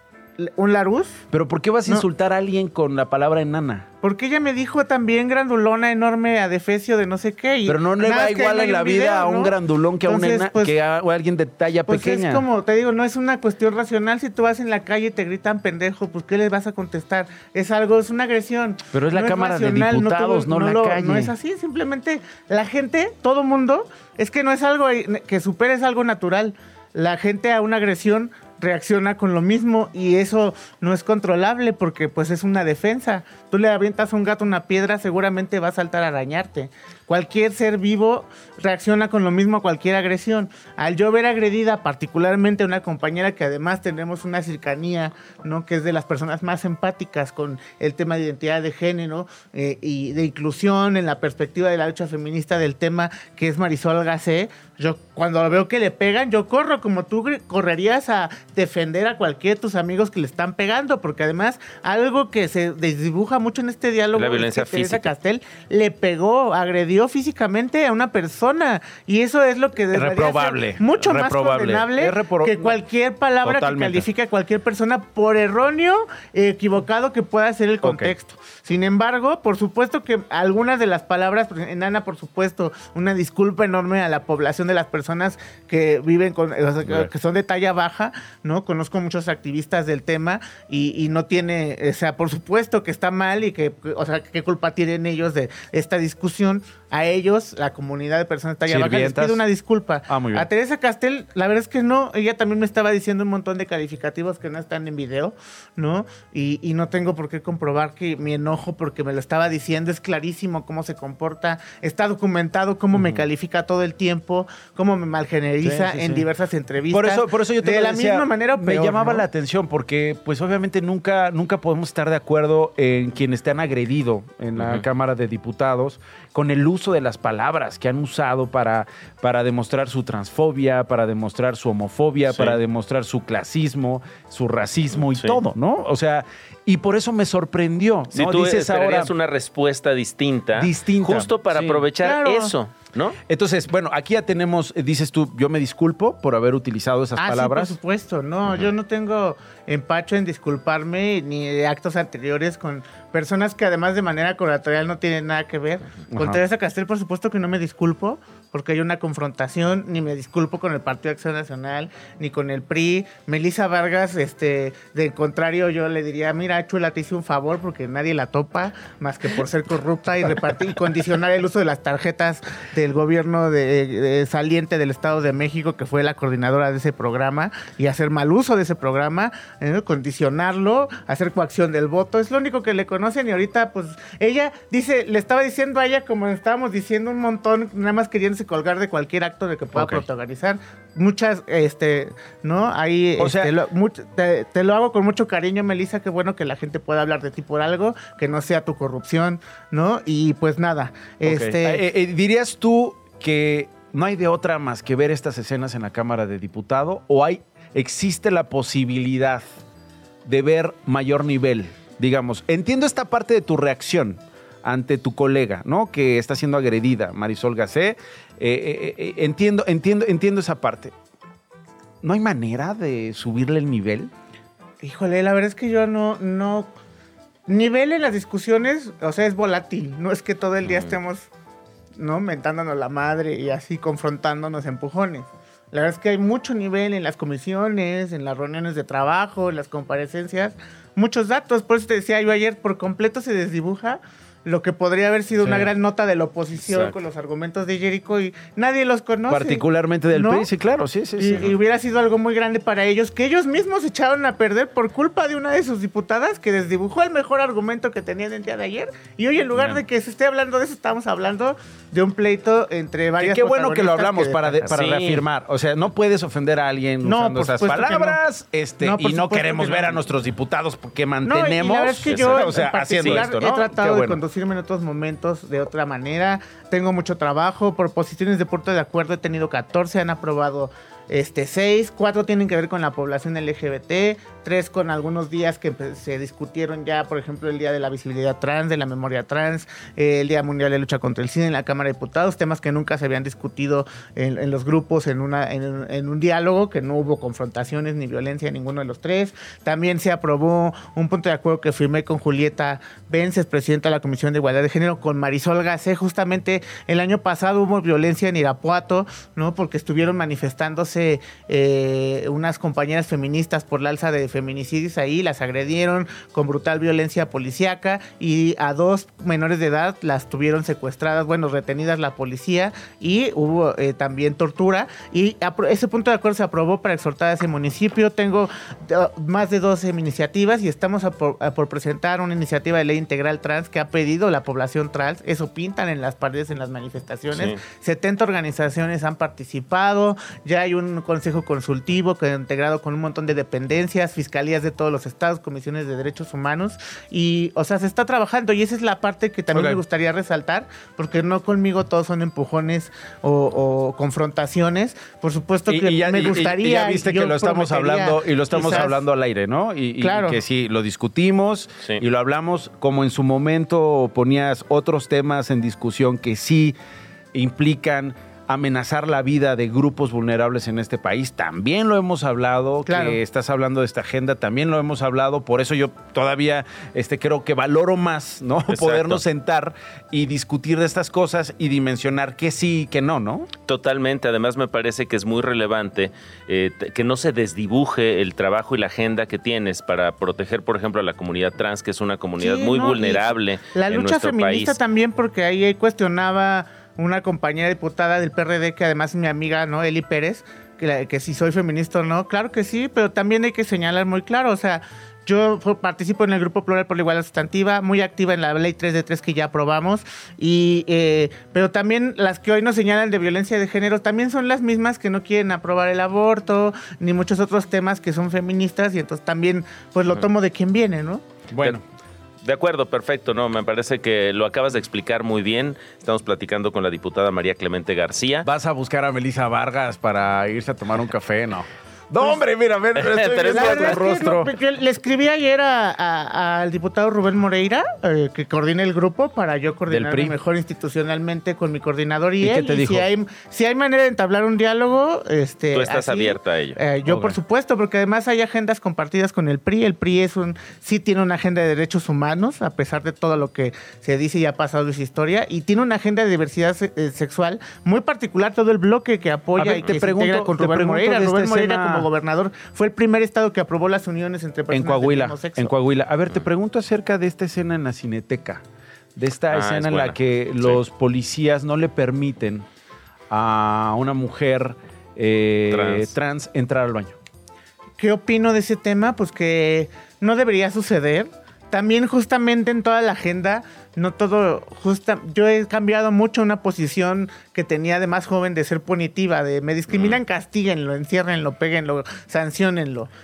¿Un Larus? ¿Pero por qué vas a No. insultar a alguien con la palabra enana? Porque ella me dijo también grandulona enorme a defecio de no sé qué. y Pero no le va igual en la vida video, a un ¿no? grandulón que a, un Entonces, ena- pues, que a alguien de talla Pues pequeña. es como, te digo, no es una cuestión racional. Si tú vas en la calle y te gritan pendejo, pues ¿qué les vas a contestar? Es algo, es una agresión. Pero es la No Cámara de racional, Diputados, no la lo- calle. No es así, simplemente la gente, todo mundo, es que no es algo que supere, es algo natural. La gente a una agresión reacciona con lo mismo y eso no es controlable porque pues es una defensa. Tú le avientas a un gato una piedra, seguramente va a saltar a arañarte. Cualquier ser vivo reacciona con lo mismo a cualquier agresión. Al yo ver agredida particularmente a una compañera que además tenemos una cercanía, ¿no? Que es de las personas más empáticas con el tema de identidad de género eh, y de inclusión en la perspectiva de la lucha feminista del tema que es Marisol Gacé. Yo cuando veo que le pegan, yo corro como tú correrías a defender a cualquiera de tus amigos que le están pegando, porque además algo que se desdibuja mucho en este diálogo La es violencia que Teresa física. Castel le pegó, agredió físicamente a una persona y eso es lo que ser Reprobable, mucho más condenable Es repro- que cualquier palabra Totalmente. que califique a cualquier persona por erróneo, equivocado que pueda ser el contexto. Sin embargo, por supuesto que algunas de las palabras, pues, enana, por supuesto, una disculpa enorme a la población de las personas que viven con, o sea, que- que son de talla baja, ¿no? Conozco muchos activistas del tema y, y no tiene, o sea, por supuesto que está mal y que, o sea, qué culpa tienen ellos de esta discusión. A ellos, la comunidad de personas de talla baja, les pido una disculpa. Ah, muy bien. A Teresa Castel, la verdad es que no, ella también me estaba diciendo un montón de calificativos que no están en video, ¿no? Y, y no tengo por qué comprobar que mi enojo porque me lo estaba diciendo, es clarísimo cómo se comporta, está documentado cómo me califica todo el tiempo, cómo me malgeneriza Sí, sí, en sí. diversas entrevistas. Por eso, por eso yo te De lo la decía, misma manera o me peor, llamaba ¿no? la atención porque, pues, obviamente nunca, nunca podemos estar de acuerdo en quienes te han agredido en la. Cámara de Diputados con el uso de las palabras que han usado para, para demostrar su transfobia, para demostrar su homofobia, Sí. para demostrar su clasismo, su racismo y Sí. todo, ¿no? O sea, y por eso me sorprendió. Si ¿no? tú Dices ahora una respuesta distinta, Distinta, justo para sí. aprovechar Claro. eso, ¿no? Entonces, bueno, aquí ya tenemos, eh, dices tú, yo me disculpo por haber utilizado esas Ah, palabras. sí, por supuesto. No, yo no tengo empacho en disculparme ni de actos anteriores con personas que además de manera curatorial no tienen nada que ver. Con Ajá. Teresa Castel, por supuesto que no me disculpo porque hay una confrontación, ni me disculpo con el Partido de Acción Nacional, ni con el PRI. Melissa Vargas, este, del contrario, yo le diría, mira, Chula, te hice un favor porque nadie la topa, más que por ser corrupta y repartir y condicionar el uso de las tarjetas del gobierno de, de saliente del Estado de México, que fue la coordinadora de ese programa, y hacer mal uso de ese programa, ¿eh? condicionarlo, hacer coacción del voto. Es lo único que le conozco conocen y ahorita pues ella dice, le estaba diciendo a ella como estábamos diciendo un montón, nada más queriéndose colgar de cualquier acto de que pueda protagonizar. Muchas, este, ¿no? Ahí, o sea, este, te, lo hago con mucho cariño, Melissa, qué bueno que la gente pueda hablar de ti por algo, que no sea tu corrupción, ¿no? Y pues nada, este... Eh, eh, ¿Dirías tú que no hay de otra más que ver estas escenas en la Cámara de Diputados o hay, existe la posibilidad de ver mayor nivel? Digamos, entiendo esta parte de tu reacción ante tu colega, ¿no? Que está siendo agredida, Marisol Gacé. Eh, eh, eh, entiendo, entiendo, entiendo esa parte. ¿No hay manera de subirle el nivel? Híjole, la verdad es que yo no, no. Nivel en las discusiones, o sea, es volátil. No es que todo el día estemos, ¿no? Mentándonos la madre y así confrontándonos empujones. La verdad es que hay mucho nivel en las comisiones, en las reuniones de trabajo, en las comparecencias, muchos datos. Por eso te decía yo ayer, por completo se desdibuja lo que podría haber sido una gran nota de la oposición con los argumentos de Jericho y nadie los conoce. Particularmente del PRI, sí, claro, sí, sí. Y, y, hubiera sido algo muy grande para ellos, que ellos mismos echaron a perder por culpa de una de sus diputadas que desdibujó el mejor argumento que tenían el día de ayer. Y hoy, en lugar de que se esté hablando de eso, estamos hablando de un pleito entre varias Qué bueno que lo hablamos para, para reafirmar. O sea, no puedes ofender a alguien usando esas palabras este, y no queremos ver a nuestros diputados porque mantenemos. No, que yo, o sea, haciendo esto, ¿no? He tratado de conducirme en otros momentos de otra manera. Tengo mucho trabajo. Por posiciones de puerto de acuerdo he tenido 14, han aprobado este, seis, cuatro tienen que ver con la población LGBT, tres con algunos días que pues, se discutieron ya, por ejemplo, el Día de la Visibilidad Trans, de la Memoria Trans, eh, el Día Mundial de Lucha contra el Cine en la Cámara de Diputados, temas que nunca se habían discutido en, los grupos en, una, en, un diálogo, que no hubo confrontaciones ni violencia en ninguno de los tres. También se aprobó un punto de acuerdo que firmé con Julieta Vences, presidenta de la Comisión de Igualdad de Género, con Marisol Gacé. Justamente el año pasado hubo violencia en Irapuato, ¿no? Porque estuvieron manifestándose eh, unas compañeras feministas por la alza de feminicidios ahí, las agredieron con brutal violencia policíaca y a dos menores de edad las tuvieron secuestradas, bueno, retenidas la policía y hubo eh, también tortura. Y ese punto de acuerdo se aprobó para exhortar a ese municipio. Tengo más de 12 iniciativas y estamos por, presentar una iniciativa de ley integral trans que ha pedido la población trans, eso pintan en las paredes en las manifestaciones, 70 organizaciones han participado, ya hay un consejo consultivo que integrado con un montón de dependencias, fiscalías de todos los estados, comisiones de derechos humanos y, o sea, se está trabajando y esa es la parte que también me gustaría resaltar, porque no conmigo todos son empujones o, confrontaciones. Por supuesto que me gustaría. Y, ya viste que lo estamos hablando y lo estamos hablando al aire, ¿no? Y, claro. que sí, lo discutimos y lo hablamos como en su momento ponías otros temas en discusión que sí implican amenazar la vida de grupos vulnerables en este país. También lo hemos hablado, que estás hablando de esta agenda, también lo hemos hablado, por eso yo todavía este, creo que valoro más, ¿no? Podernos sentar y discutir de estas cosas y dimensionar que sí y que no, ¿no? Totalmente, además me parece que es muy relevante eh, que no se desdibuje el trabajo y la agenda que tienes para proteger, por ejemplo, a la comunidad trans, que es una comunidad muy vulnerable. La lucha feminista también, porque ahí cuestionaba una compañera diputada del PRD que además es mi amiga, ¿no? Eli Pérez, que, que si soy feminista o no, claro que sí, pero también hay que señalar muy claro, o sea, yo participo en el Grupo Plural por la Igualdad Sustantiva, muy activa en la Ley 3 de 3 que ya aprobamos, y, eh, pero también las que hoy nos señalan de violencia de género también son las mismas que no quieren aprobar el aborto, ni muchos otros temas que son feministas, y entonces también pues lo tomo de quien viene, ¿no? Bueno, de acuerdo, perfecto, no, me parece que lo acabas de explicar muy bien. Estamos platicando con la diputada María Clemente García. ¿Vas a buscar a Melissa Vargas para irse a tomar un café? No. No, hombre, mira, ven, estoy rostro. le escribí ayer al diputado Rubén Moreira, eh, que coordina el grupo, para yo coordinar mejor institucionalmente con mi coordinador y, él. y Si, hay, si hay manera de entablar un diálogo, este. Tú estás abierta a ello. Eh, yo, por supuesto, porque además hay agendas compartidas con el PRI. El PRI es un, sí tiene una agenda de derechos humanos, a pesar de todo lo que se dice y ha pasado en su historia, y tiene una agenda de diversidad eh, sexual muy particular, todo el bloque que apoya y que se integra con Rubén Moreira. Rubén Moreira como gobernador, fue el primer estado que aprobó las uniones entre personas en Coahuila, En Coahuila. A ver, te pregunto acerca de esta escena en la cineteca, de esta ah, escena en la que los policías no le permiten a una mujer eh, trans. entrar al baño. ¿Qué opino de ese tema? Pues que no debería suceder también justamente en toda la agenda, no todo, justa, yo he cambiado mucho una posición que tenía de más joven de ser punitiva, de me discriminan, mm. castíguenlo, enciérrenlo, péguenlo, sancionenlo.